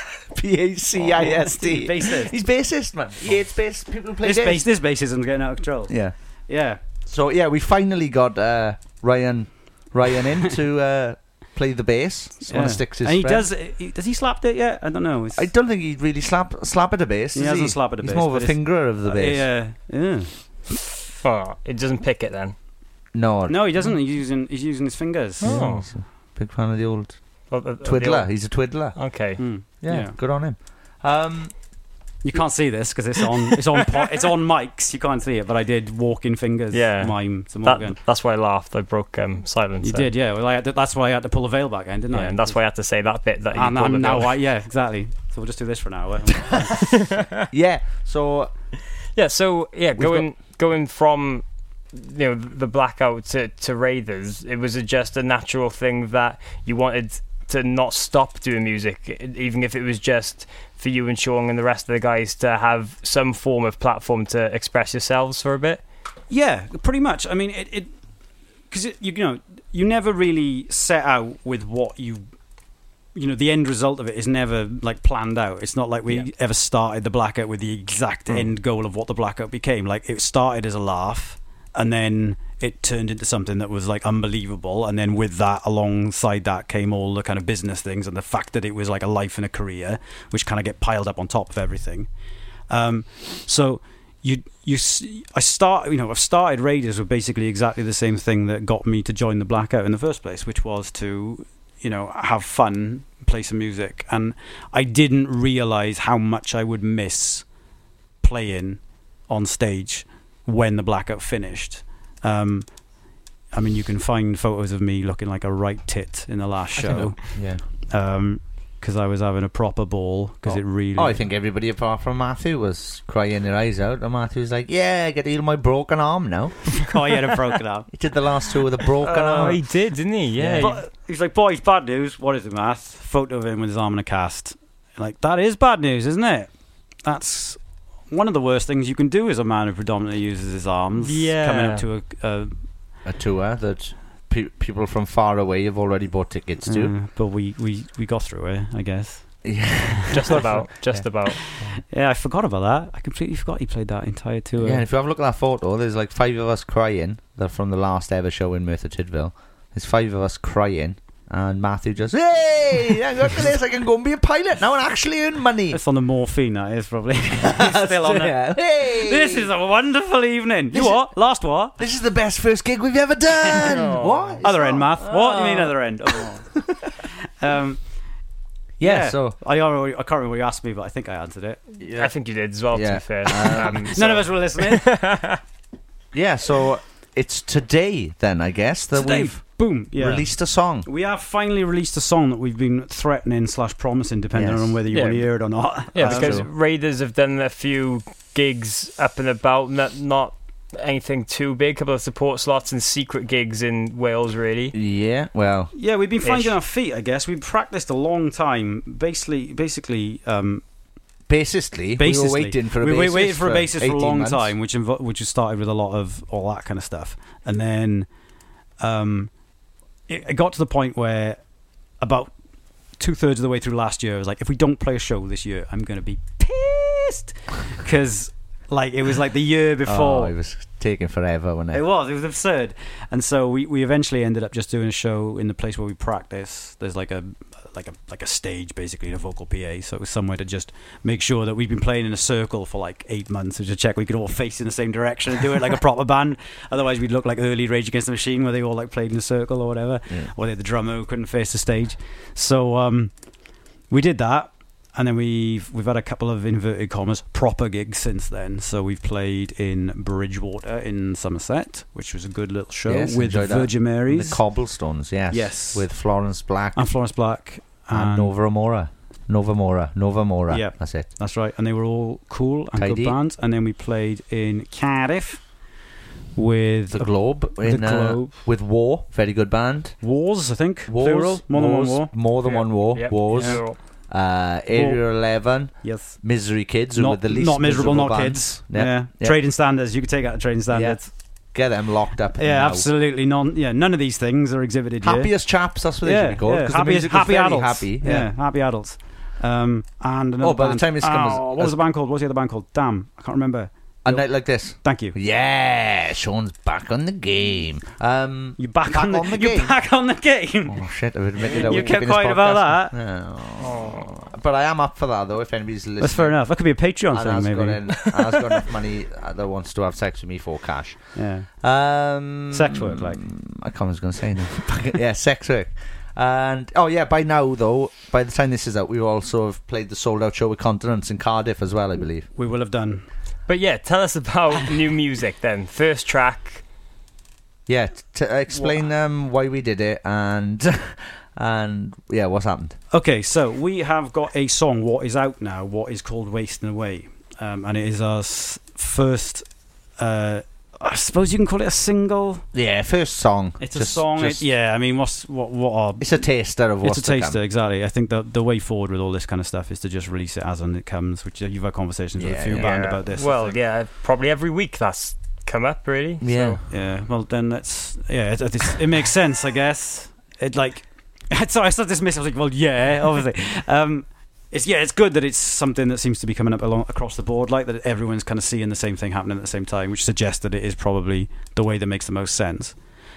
P A C I S T. Bassist. Oh, He's bassist, man. He hates bass. People who play This bass. bass, this bassism's getting out of control. Yeah. yeah. So yeah, we finally got uh, Ryan Ryan in to uh, play the bass. It's one Yeah. of Sticks' And he friends. does. He, does he slap it yet? I don't know. It's- I don't think he'd really slap slap at a bass. He does hasn't slapped at a He's bass, more but of a it's- fingerer of the uh, bass. Yeah, yeah. Oh, it doesn't pick it then. No, No, he doesn't. He's using he's using his fingers. Oh. He's a big fan of the old Well, uh, uh, the twiddler. old- He's a twiddler. Okay. Hmm, Yeah, good on him. Um, You can't see this because it's on it's on po- it's on mics. You can't see it, but I did walking fingers. Yeah. mime to Morgan. That, that's why I laughed. I broke um, silence. you there. did, yeah. Well, I had to, that's why I had to pull a veil back in, didn't Yeah, I? and that's why I had to say that bit that you And pulled I'm it now, off. I, yeah, exactly. So we'll just do this for an hour. yeah. So Yeah, so yeah, got- going going from you know the blackout to, to Raiders, it was a- just a natural thing that you wanted to not stop doing music, e- even if it was just for you and Sean and the rest of the guys to have some form of platform to express yourselves for a bit. Yeah, pretty much. I mean, it it because it, you know you never really set out with what you you know the end result of it is never like planned out. It's not like we ever started the blackout with the exact end goal of what the blackout became. Like it started as a laugh and then it turned into something that was like unbelievable and then with that alongside that came all the kind of business things and the fact that it was like a life and a career which kind of get piled up on top of everything um, so you you s- I start you know I've started Raiders with basically exactly the same thing that got me to join the Blackout in the first place, which was to you know have fun, play some music, and I didn't realize how much I would miss playing on stage when the Blackout finished. Um, I mean, you can find photos of me looking like a right tit in the last show yeah. because I was having a proper ball because it really. Oh, I think everybody apart from Matthew was crying their eyes out, and Matthew's like, "Yeah, I get to heal my broken arm now." oh, yeah, it broken up. He did the last two with a broken Uh, arm. did, didn't Oh, he? Yeah. But he's like, boys, bad news. What is it, Matt? Photo of him with his arm in a cast. Like, that is bad news, isn't it? That's one of the worst things you can do as a man who predominantly uses his arms. Yeah. Coming up to a, a a tour that pe- people from far away have already bought tickets to. Mm. uh, but we, we, we got through it, I guess. just about, just about. Yeah, I forgot about that. I completely forgot he played that entire tour. Yeah, and if you have a look at that photo, there's like five of us crying. They're from the last ever show in Merthyr Tydfil. There's five of us crying, And Matthew just, hey, I got to this. I can go and be a pilot now and actually earn money. It's on the morphine, that is probably. He's still on Yeah. it. Hey! This is a wonderful evening. You what? Last what? This is the best first gig we've ever done. What? It's other end, not- math. What do you mean other end? Oh. um, yeah, Yeah, so- I already, I can't remember what you asked me, but I think I answered it. I think you did as well. To Yeah. be fair, um, so- Uh, None of us were listening. Yeah, so it's today then, I guess, that Today, we've boom, yeah. released a song. We have finally released a song that we've been threatening slash promising, depending Yes. on whether you Yeah. want to hear it or not. Yeah, That's because true. Raiders have done a few gigs up and about, not not anything too big, couple of support slots and secret gigs in Wales, really. Yeah, well, Yeah, we've been finding Ish. our feet. I guess we've practiced a long time. Basically, basically, um, basically, basically, we were waiting for a we basis. were waiting for a basis for a 18 long months. time, which invo- which has started with a lot of all that kind of stuff, and then, um, it, it got to the point where about two thirds of the way through last year, I was like, if we don't play a show this year, I'm going to be pissed because. Like it was like the year Oh, before. it was taking forever, wasn't it? It was. It was absurd. And so we, we eventually ended up just doing a show in the place where we practice. There's like a like a like a stage basically and a vocal PA. So it was somewhere to just make sure that we'd been playing in a circle for like eight months to check we could all face in the same direction and do it like a proper band. Otherwise we'd look like early Rage Against the Machine where they all like played in a circle or whatever. Or they had the drummer who couldn't face the stage. So um we did that, and then we've we've had a couple of inverted commas proper gigs since then. So we've played in Bridgewater in Somerset, which was a good little show Yes, with the enjoyed that. Virgin Marys The cobblestones, yes. Yes. With Florence Black and Florence Black and Nova Amora. Nova Mora. Nova Mora. Yeah. That's it. That's right, and they were all cool and Tidy. good bands. And then we played in Cardiff with The Globe. The in, uh, Globe. with War. Very good band. Wars, I think. Wars. plural, more than one Wars, war. More than one war. Yep. Wars. Yeah. Uh, Area 11. Yes. Misery Kids. who were Not, the least not miserable, not band. kids. Yep. Yeah. Yep. Trading standards. You could take out the trading standards. Get them locked up. Yeah, now. absolutely. None. Yeah, none of these things are exhibited here. Happiest chaps. That's what they should be called. 'cause the happy, music was happy very adults. Happy. yeah. happy adults. Um, and another Oh, by the band- time this comes- oh, what was the band called? What was the other band called? Damn, I can't remember. A night like this. Thank you. Yeah, Sean's back on the game. Um, You're back, on, the, you're game. back on the game. Oh shit! I've admitted I You wouldn't kept be in this quiet about podcast. No. But I am up for that though. If anybody's listening, That's fair enough. That could be a And Patreon has, thing, Ah, got maybe. en- has got enough money uh, that wants to have sex with me for cash. Yeah. Um, Sex work, like. I can't. I was going to say now. yeah, sex work. And oh yeah, by now though, by the time this is out, we also have played the sold out show with Continents in Cardiff as well, I believe. We will have done. But yeah, tell us about new music then. First track. Yeah, t- to explain um, why we did it and and yeah, what's happened. Okay, so we have got a song. What is out now? What is called "Wasting Away," um, and it is our s- first. Uh, I suppose you can call it a single. Yeah, first song. It's a Just- song. it- just- yeah, I mean, what's what? What are It's a taster of what's it's a to taster, come. exactly. I think the the way forward with all this kind of stuff is to just release it as and it comes. Which you've had conversations with a Yeah, few yeah. band about this. Well, yeah, probably every week that's come up, really. Yeah. So. yeah. Well, then that's yeah. It, it's- it makes sense, I guess. It like sorry, I started dismissed. I was like, well, yeah, obviously. Um, it's yeah, it's good that it's something that seems to be coming up along across the board, like that everyone's kind of seeing the same thing happening at the same time, which suggests that it is probably the way that makes the most sense.